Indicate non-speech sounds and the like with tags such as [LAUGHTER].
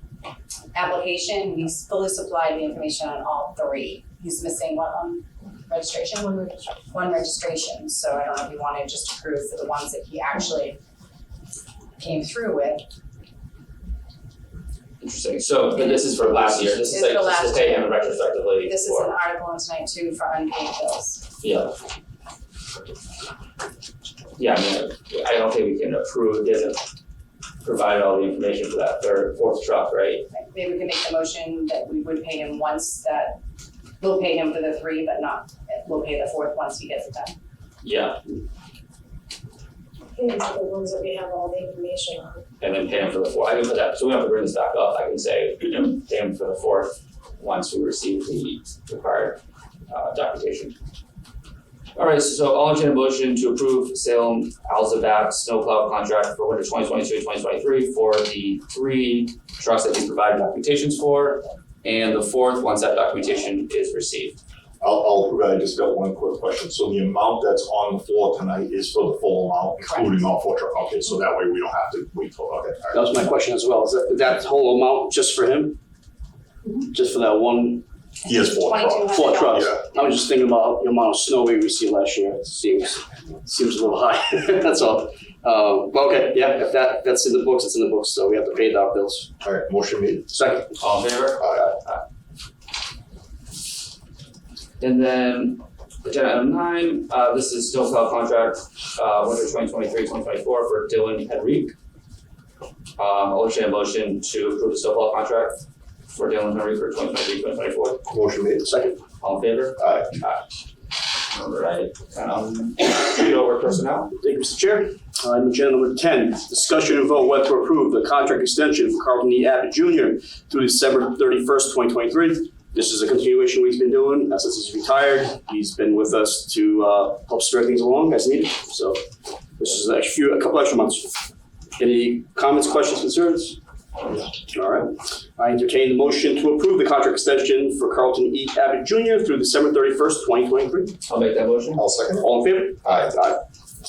application, he's fully supplied the information on all three. He's missing one on registration, One registration. one registration, so I don't know if you wanna just approve for the ones that he actually came through with. Interesting, so, but this is for last year, this is It's like, for this is last paying year. him retrospectively This is for- an article on tonight too for unpaid bills. Yeah. Yeah, I mean, I don't think we can approve, he hasn't provided all the information for that third, fourth truck, right? Maybe we can make the motion that we would pay him once that, we'll pay him for the three, but not, we'll pay the fourth once he gets it done. Yeah, I think it's the ones that we have all the information on. and then pay him for the fourth. I can put that, so we don't have to bring this back up, I can say, you know, pay him for the fourth once we receive the required uh documentation. Alright, so I'll entertain a motion to approve Salem Alzabat snowplow contract for winter 2022-2023 for the three trucks that he's provided documentations for. And the fourth, once that documentation is received. I'll, I'll, I just got one quick question. So the amount that's on the floor tonight is for the full amount, Correct. including all four truck, okay, so that way we don't have to wait till, okay, That all right. was my question as well, is that, that whole amount just for him? Just for that one, He has four trucks. four trucks? Yeah. I was just thinking about the amount of snow we received last year, it seems, seems a little high, [LAUGHS] that's all. Uh, but okay, yeah, if that, that's in the books, it's in the books, so we have to pay our bills. All right, motion made. Uh, Second, All in favor? Aye. And then agenda item nine, uh, this is snowplow contract, uh, winter twenty twenty-three, twenty twenty-four for Dylan Henrique. Um, I'll entertain a motion to approve the snowplow contract for Dylan Henrique for 2023, 2024. Motion made. second, All in favor? Aye. All right, um, read over personnel. thank you, Mr. Chair. Item agenda number ten, discussion and vote whether to approve the contract extension for Carlton E. Abbott Junior through December thirty-first, twenty twenty-three. This is a continuation we've been doing, uh, since he's retired, he's been with us to, uh, help spread things along as needed, so this is a few, a couple extra months. Any comments, questions, concerns? All right, I entertain the motion to approve the contract extension for Carlton E. Abbott Junior through December thirty-first, twenty twenty-three. I'll make that motion. I'll second. All in favor? Aye.